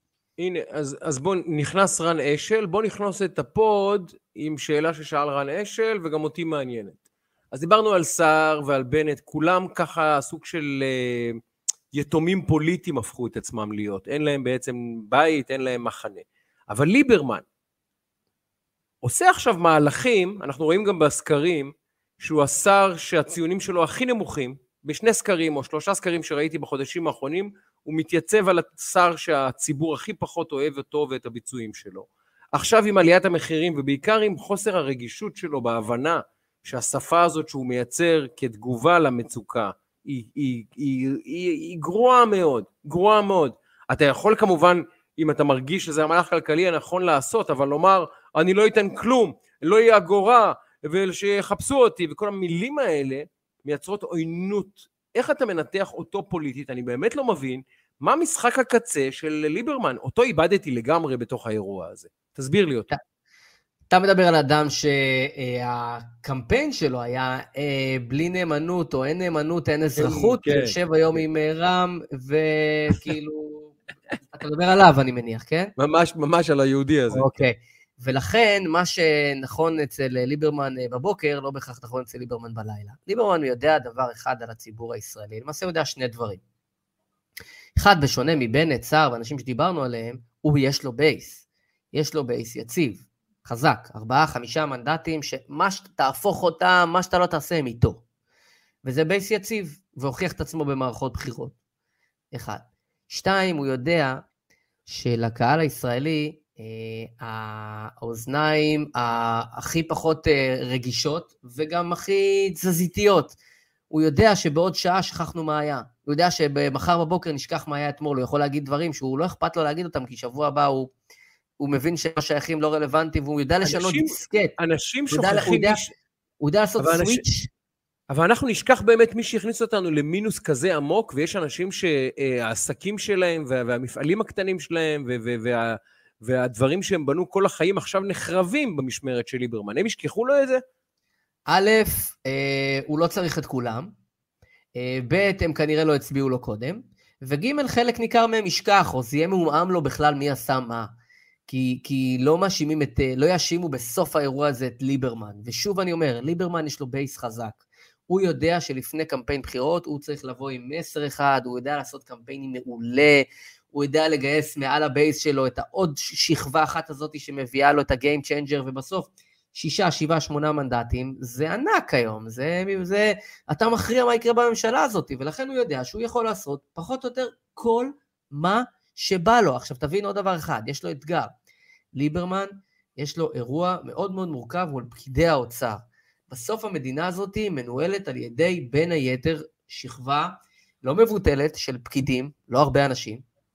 הנה, אז, אז בוא, נכנס רן אשל, בוא נכנס את הפוד עם שאלה ששאל רן אשל וגם אותי מעניינת. אז דיברנו על סער ועל בנט, כולם ככה סוג של uh, יתומים פוליטיים הפכו את עצמם להיות. אין להם בעצם בית, אין להם מחנה. אבל ליברמן עושה עכשיו מהלכים, אנחנו רואים גם בסקרים, שהוא השר שהציונים שלו הכי נמוכים, בשני סקרים או שלושה סקרים שראיתי בחודשים האחרונים, הוא מתייצב על השר שהציבור הכי פחות אוהב אותו ואת הביצועים שלו. עכשיו עם עליית המחירים ובעיקר עם חוסר הרגישות שלו בהבנה שהשפה הזאת שהוא מייצר כתגובה למצוקה היא, היא, היא, היא, היא גרועה מאוד, גרועה מאוד. אתה יכול כמובן, אם אתה מרגיש שזה המהלך הכלכלי הנכון לעשות, אבל לומר, אני לא אתן כלום, לא יהיה אגורה, ושיחפשו אותי, וכל המילים האלה מייצרות עוינות. איך אתה מנתח אותו פוליטית? אני באמת לא מבין מה משחק הקצה של ליברמן. אותו איבדתי לגמרי בתוך האירוע הזה. תסביר לי אותו. אתה מדבר על אדם שהקמפיין שלו היה אה, בלי נאמנות, או אין נאמנות, אין אזרחות, כן, יושב. היום עם אה, רם, וכאילו... אתה מדבר עליו, אני מניח, כן? ממש, ממש על היהודי הזה. אוקיי. ולכן, מה שנכון אצל ליברמן אה, בבוקר, לא בהכרח נכון אצל ליברמן בלילה. ליברמן יודע דבר אחד על הציבור הישראלי, למעשה הוא יודע שני דברים. אחד, בשונה מבנט, סער ואנשים שדיברנו עליהם, הוא יש לו בייס. יש לו בייס יציב. חזק, ארבעה, חמישה מנדטים, שמה שתהפוך אותם, מה שאתה לא תעשה, הם איתו. וזה בייס יציב, והוכיח את עצמו במערכות בחירות. אחד. שתיים, הוא יודע שלקהל הישראלי, אה, האוזניים הכי פחות אה, רגישות, וגם הכי תזזיתיות. הוא יודע שבעוד שעה שכחנו מה היה. הוא יודע שמחר בבוקר נשכח מה היה אתמול, הוא יכול להגיד דברים שהוא לא אכפת לו להגיד אותם, כי שבוע הבא הוא... הוא מבין שהשייכים לא רלוונטיים, והוא יודע לשנות דיסקט. אנשים שוכחים... הוא יודע, הוא יודע לעשות סוויץ'. אבל אנחנו נשכח באמת מי שהכניס אותנו למינוס כזה עמוק, ויש אנשים שהעסקים שלהם והמפעלים הקטנים שלהם וה, והדברים שהם בנו כל החיים עכשיו נחרבים במשמרת של ליברמן. הם ישכחו לו את זה? א', אה, הוא לא צריך את כולם, אה, ב', הם כנראה לא הצביעו לו קודם, וג', חלק ניכר מהם ישכח, או זה יהיה מעומעם לו בכלל מי עשה מה. כי, כי לא מאשימים את, לא יאשימו בסוף האירוע הזה את ליברמן. ושוב אני אומר, ליברמן יש לו בייס חזק. הוא יודע שלפני קמפיין בחירות הוא צריך לבוא עם מסר אחד, הוא יודע לעשות קמפיינים מעולה, הוא יודע לגייס מעל הבייס שלו את העוד שכבה אחת הזאת שמביאה לו את הגיים צ'יינג'ר, ובסוף שישה, שבעה, שמונה מנדטים, זה ענק היום, זה, זה, אתה מכריע מה יקרה בממשלה הזאת, ולכן הוא יודע שהוא יכול לעשות פחות או יותר כל מה שבא לו. עכשיו תבין עוד דבר אחד, יש לו אתגר. ליברמן, יש לו אירוע מאוד מאוד מורכב מול פקידי האוצר. בסוף המדינה הזאת מנוהלת על ידי, בין היתר, שכבה לא מבוטלת של פקידים, לא הרבה אנשים,